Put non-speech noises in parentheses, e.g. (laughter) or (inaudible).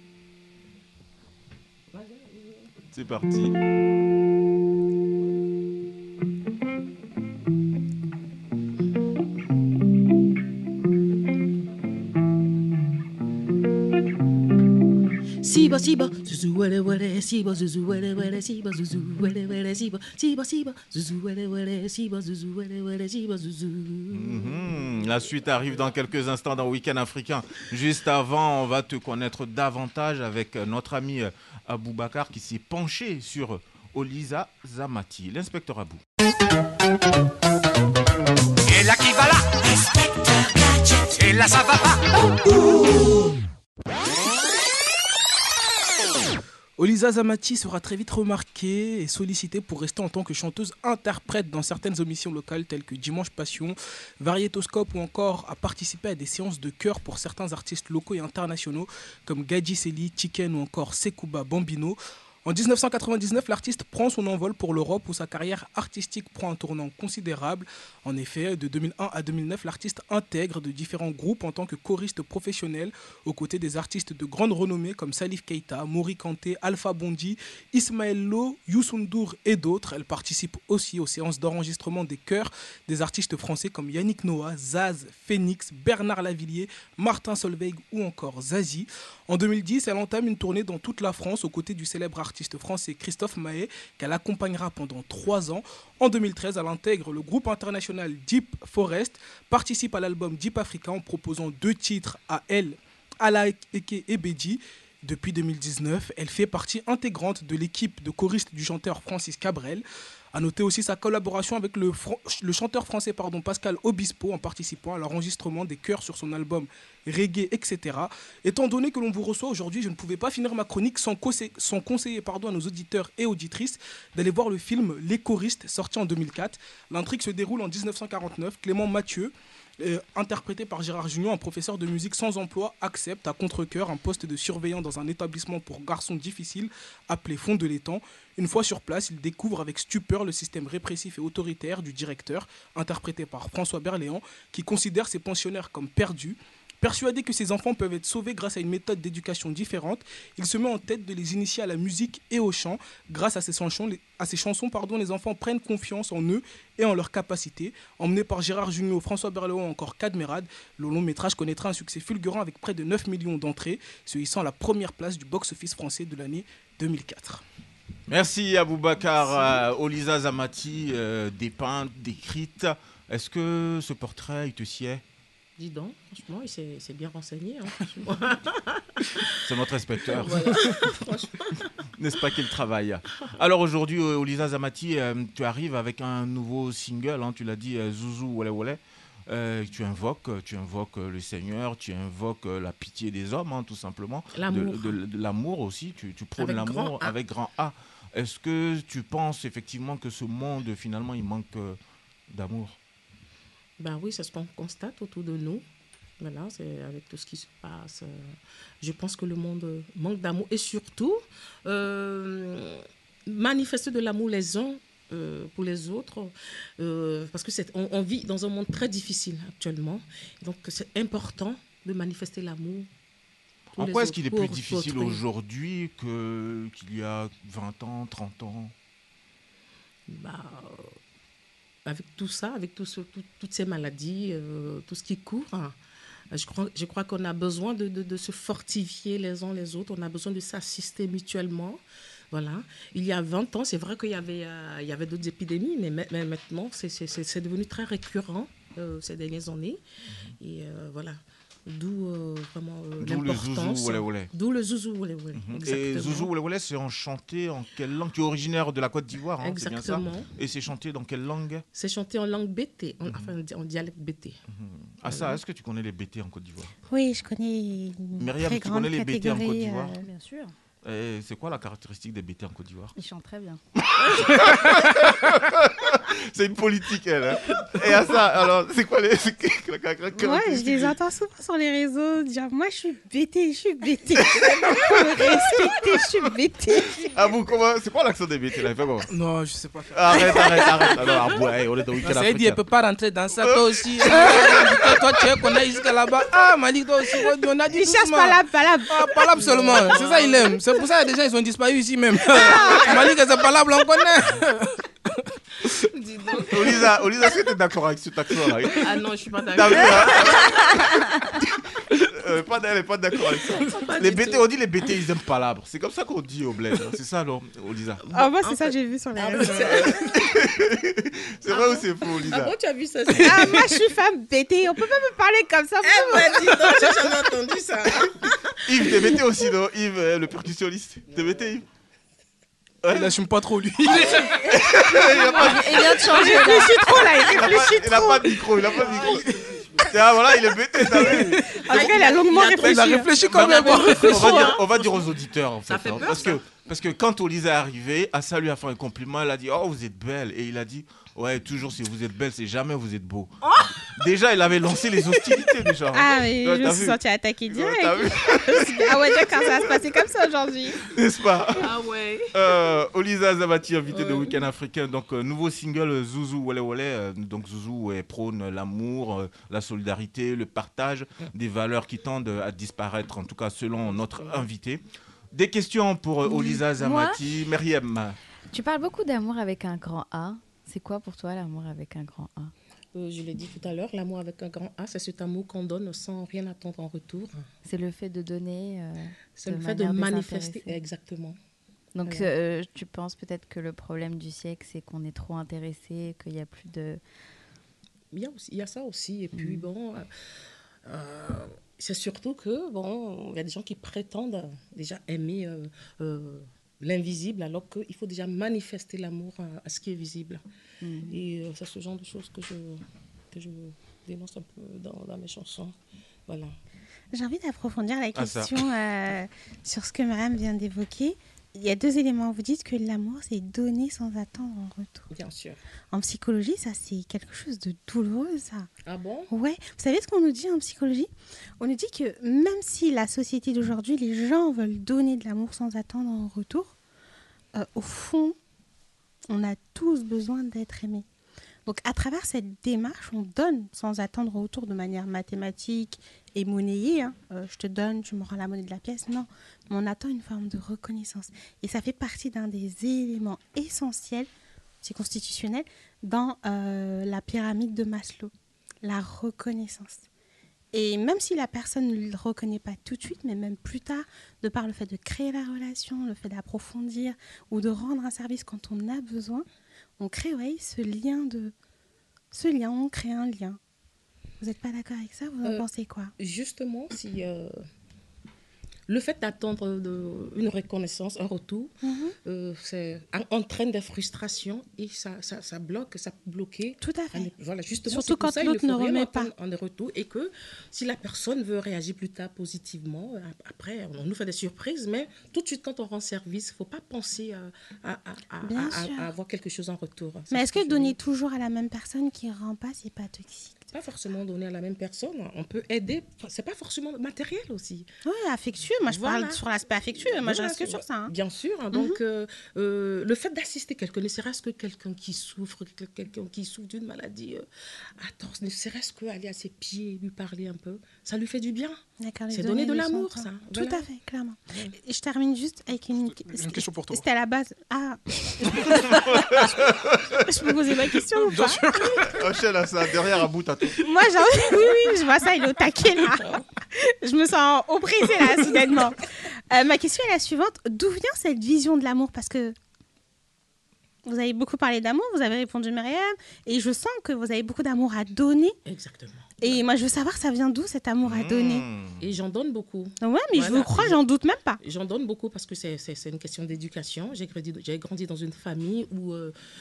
C'est parti. Siba, siba, zouzou, wele, wele, siba, zouzou, wele, wele, siba, zouzou, wele, wele, siba, siba, siba, zouzou, wele, wele, siba, zouzou, wele, wele, siba, zouzou. Mhm. La suite arrive dans quelques instants dans Week-end africain. Juste avant, on va te connaître davantage avec euh, notre ami euh, Abou Bakar qui s'est penché sur Olisa Zamati, l'inspecteur Abou. Et là qui va là? Et là ça va pas? Olisa Zamati sera très vite remarquée et sollicitée pour rester en tant que chanteuse interprète dans certaines émissions locales telles que Dimanche Passion, Variétoscope ou encore à participer à des séances de chœur pour certains artistes locaux et internationaux comme Gadji Seli, Chicken ou encore Sekouba Bambino. En 1999, l'artiste prend son envol pour l'Europe où sa carrière artistique prend un tournant considérable. En effet, de 2001 à 2009, l'artiste intègre de différents groupes en tant que choriste professionnel aux côtés des artistes de grande renommée comme Salif Keita, Mori Kanté, Alpha Bondi, Ismaël Lo, Youssoundour et d'autres. Elle participe aussi aux séances d'enregistrement des chœurs des artistes français comme Yannick Noah, Zaz, Phoenix, Bernard Lavillier, Martin Solveig ou encore Zazie. En 2010, elle entame une tournée dans toute la France aux côtés du célèbre artiste français Christophe Maé, qu'elle accompagnera pendant trois ans. En 2013, elle intègre le groupe international Deep Forest, participe à l'album Deep Africa en proposant deux titres à elle, Ala Eke et Beji. Depuis 2019, elle fait partie intégrante de l'équipe de choristes du chanteur Francis Cabrel. A noter aussi sa collaboration avec le, chanteur français pardon, Pascal Obispo en participant à l'enregistrement des chœurs sur son album Reggae, etc. Étant donné que l'on vous reçoit aujourd'hui, je ne pouvais pas finir ma chronique sans, conseiller- à nos auditeurs et auditrices d'aller voir le film Les choristes, sorti en 2004. L'intrigue se déroule en 1949. Clément Mathieu, interprété par Gérard Junior, un professeur de musique sans emploi, accepte à contre-coeur un poste de surveillant dans un établissement pour garçons difficiles appelé Fond de l'étang. Une fois sur place, il découvre avec stupeur le système répressif et autoritaire du directeur, interprété par François Berléand, qui considère ses pensionnaires comme perdus. Persuadé que ses enfants peuvent être sauvés grâce à une méthode d'éducation différente, il se met en tête de les initier à la musique et au chant. Grâce à ces chansons, les, à pardon, les enfants prennent confiance en eux et en leurs capacités. Emmené par Gérard Jugnot, François Berléand ou encore Cadmerade, le long métrage connaîtra un succès fulgurant avec près de 9 millions d'entrées, se hissant à la première place du box-office français de l'année 2004. Merci Aboubacar. Euh, Olisa Zamati, euh, dépeinte, décrite. Est-ce que ce portrait, il te sied? Dis donc, franchement, il s'est bien renseigné. hein. (laughs) C'est notre inspecteur. Voilà. (laughs) N'est-ce pas qu'il travaille? Alors aujourd'hui, euh, Olisa Zamati, euh, tu arrives avec un nouveau single, hein, tu l'as dit, euh, Zouzou Wale Wale. Euh, tu invoques, tu invoques le Seigneur, tu invoques la pitié des hommes, hein, tout simplement. De- L'amour. De, de l'amour aussi, tu, tu prônes l'amour avec grand A. Est-ce que tu penses effectivement que ce monde, finalement, il manque euh, d'amour? Ben oui, c'est ce qu'on constate autour de nous. Voilà, c'est avec tout ce qui se passe. euh, Je pense que le monde manque d'amour et surtout euh, manifester de l'amour les uns euh, pour les autres, euh, parce que c'est on, on vit dans un monde très difficile actuellement. Donc c'est important de manifester l'amour. En quoi est-ce qu'il est plus difficile aujourd'hui que- qu'il y a 20 ans, 30 ans? Bah, avec tout ça, avec tout ce- tout- toutes ces maladies, euh, tout ce qui court, hein, je crois, je crois qu'on a besoin de, se fortifier les uns les autres, on a besoin de s'assister mutuellement. Voilà. Il y a 20 ans, c'est vrai qu'il y avait, euh, avait d'autres épidémies, mais, ma- mais maintenant, c'est- devenu très récurrent euh, ces dernières années. Et voilà. D'où euh, vraiment euh, D'où le. Zouzou Wale Wale. D'où le zouzou, wale wale, Et. Zouzou Wale Wale, c'est en chanté en quelle langue? Tu es originaire de la Côte d'Ivoire, hein, c'est bien ça? Exactement. Et c'est chanté dans quelle langue? C'est chanté en langue BT, en, enfin, en dialecte BT. Ah ça, est-ce que tu connais les BT en Côte d'Ivoire? Oui, je connais Myriam, très tu connais les BT en Côte d'Ivoire? euh, Bien sûr. Et C'est quoi la caractéristique des BT en Côte d'Ivoire? Ils chantent très bien. (laughs) C'est une politique, elle. hein. Et à ça, alors, c'est quoi les... la Ouais, je les entends souvent sur les réseaux dire Moi, je suis bêtée, je suis me respecter, je suis bêtée. Ah vous, comment... C'est quoi l'accent des BT là? Fais comment Non, je sais pas faire. Arrête, arrête, arrête. Alors, ah, ouais, on est Non, week-end ça veut dire, elle peut pas rentrer dans ça, toi aussi. (laughs) Ah, toi, tu es qu'on a jusqu'à là-bas. Ah, Malik, toi aussi, on a dit Il cherche pas la palable. Ah, palable seulement, c'est ça il aime. C'est pour ça que gens ils ont disparu ici même. (laughs) Ah. Malik, c'est palable, on connaît. Olisa, Olisa, est-ce que tu es d'accord avec cet accent-là Ah non, je suis pas T'as d'accord. (laughs) Euh, pas, Elle n'est pas d'accord avec ça. Pas Les BT, on dit les BT, ils aiment palabre. C'est comme ça qu'on dit au bled. hein. C'est ça, alors, Olisa. Ah, moi, c'est ça j'ai vu sur les Ah, réseaux. (laughs) C'est vrai ou c'est faux, Ah Olisa bon, tu as vu ça Ah, moi, je suis femme bêtée. On peut pas me parler comme ça. Eh ben, dis donc, j'ai jamais entendu ça. (laughs) Yves, t'es BT aussi, non Yves, euh, le percussionniste. T'es BT, Yves Il assume pas trop lui. (laughs) Il vient de changer. Il réfléchit trop, là. Il réfléchit pas, il a trop. pas de micro, il a pas de micro. Tiens, voilà, il est t'as vu tout cas, il a longuement trop- Il a réfléchi. réfléchi quand même. on, va dire, on va dire aux auditeurs, en fait. Ça fait hein, peur, parce, ça. que, parce que quand Olisa est arrivée, Assa lui a fait un compliment. Elle a dit Oh, vous êtes belle. Et il a dit Ouais, toujours si vous êtes belle, c'est jamais vous êtes beau. déjà, il avait lancé les hostilités, déjà. Ah, mais Ouais, je me suis attaquée Ouais, direct. (laughs) (laughs) Ah ouais, d'accord, ça va se passer comme ça aujourd'hui. n'est-ce pas? Ah ouais. Euh, Olisa Zabati, invité de. Week-end africain. Donc, euh, nouveau single euh, Zouzou Wale Wale. euh, donc, Zouzou prône l'amour, la solidarité, le partage, des valeurs qui tendent à disparaître, en tout cas selon notre invité. Des questions pour euh, Olisa Zamati. Meriem. Tu parles beaucoup d'amour avec un grand A. C'est quoi pour toi l'amour avec un grand A? Euh, je l'ai dit tout à l'heure, l'amour avec un grand A, c'est cet amour qu'on donne sans rien attendre en retour. C'est le fait de donner. euh, C'est le fait de manifester. Exactement. Donc, Voilà. euh, tu penses peut-être que le problème du siècle, c'est qu'on est trop intéressé, qu'il n'y a plus de. Il y a, aussi, il y a ça aussi. Et puis, bon, euh, euh, c'est surtout que, bon, il y a des gens qui prétendent déjà aimer l'invisible, alors qu'il faut déjà manifester l'amour à, à ce qui est visible. Mm. Et euh, c'est ce genre de choses que je, que je dénonce un peu dans, dans mes chansons. Voilà. J'ai envie d'approfondir la Ah, question euh, sur ce que Mariam vient d'évoquer. Il y a deux éléments. Vous dites que l'amour, c'est donner sans attendre en retour. Bien sûr. En psychologie, ça, c'est quelque chose de douloureux, ça. Ah bon? Ouais. Vous savez ce qu'on nous dit en psychologie? On nous dit que même si la société d'aujourd'hui, les gens veulent donner de l'amour sans attendre en retour, euh, au fond, on a tous besoin d'être aimés. Donc, à travers cette démarche, on donne sans attendre en retour de manière mathématique et monnayée. hein. Euh, je te donne, tu me rends la monnaie de la pièce. Non, on attend une forme de reconnaissance. Et ça fait partie d'un des éléments essentiels, c'est constitutionnel, dans euh, la pyramide de Maslow, la reconnaissance. Et même si la personne ne le reconnaît pas tout de suite, mais même plus tard, de par le fait de créer la relation, le fait d'approfondir ou de rendre un service quand on a besoin, on crée ouais, ce lien de... Ce lien, on crée un lien. Vous n'êtes pas d'accord avec ça? Vous en Euh, pensez quoi? Justement, si euh, le fait d'attendre une reconnaissance, un retour, Mhm. euh, c'est- entraîne des frustrations et ça, ça, ça bloque, ça peut bloquer. Tout à fait. Voilà, justement, Surtout quand l'autre ne remet attendre en retour et que si la personne veut réagir plus tard positivement, euh, après, on nous fait des surprises, mais tout de suite, quand on rend service, il ne faut pas penser à, à- avoir quelque chose en retour. Mais est-ce ce que donner toujours à la même personne qui ne rend pas, c'est pas toxique? Pas forcément donner à la même personne. On peut aider. C'est pas forcément matériel aussi. Oui, affectueux. Moi, je Voilà. parle sur l'aspect affectueux. Moi, je reste que sur ça. hein. Bien sûr. hein. Donc, euh, euh, le fait d'assister quelqu'un, ne serait-ce que quelqu'un qui souffre, quel- quelqu'un qui souffre d'une maladie, euh, attends, ne serait-ce qu'aller à ses pieds et lui parler un peu, ça lui fait du bien. C'est donner de l'amour, ça. Tout à fait, clairement. Et je termine juste avec une, Une question pour toi. C'était à la base. Ah (laughs) Je peux poser ma question ou pas Rachel ça derrière à bout à tout. Moi, j'ai envie- Oui, oui, je vois ça, il est au taquet là. Je me sens oppressée là, soudainement. Euh, ma question est la suivante. D'où vient cette vision de l'amour? Parce que vous avez beaucoup parlé d'amour, vous avez répondu Myriam, et je sens que vous avez beaucoup d'amour à donner. Exactement. Et moi, je veux savoir, ça vient d'où cet amour à donner Mmh. Et j'en donne beaucoup. Ouais, mais je vous crois, j'en doute même pas. J'en donne beaucoup parce que c'est une question d'éducation. J'ai grandi, j'ai grandi dans une famille où euh,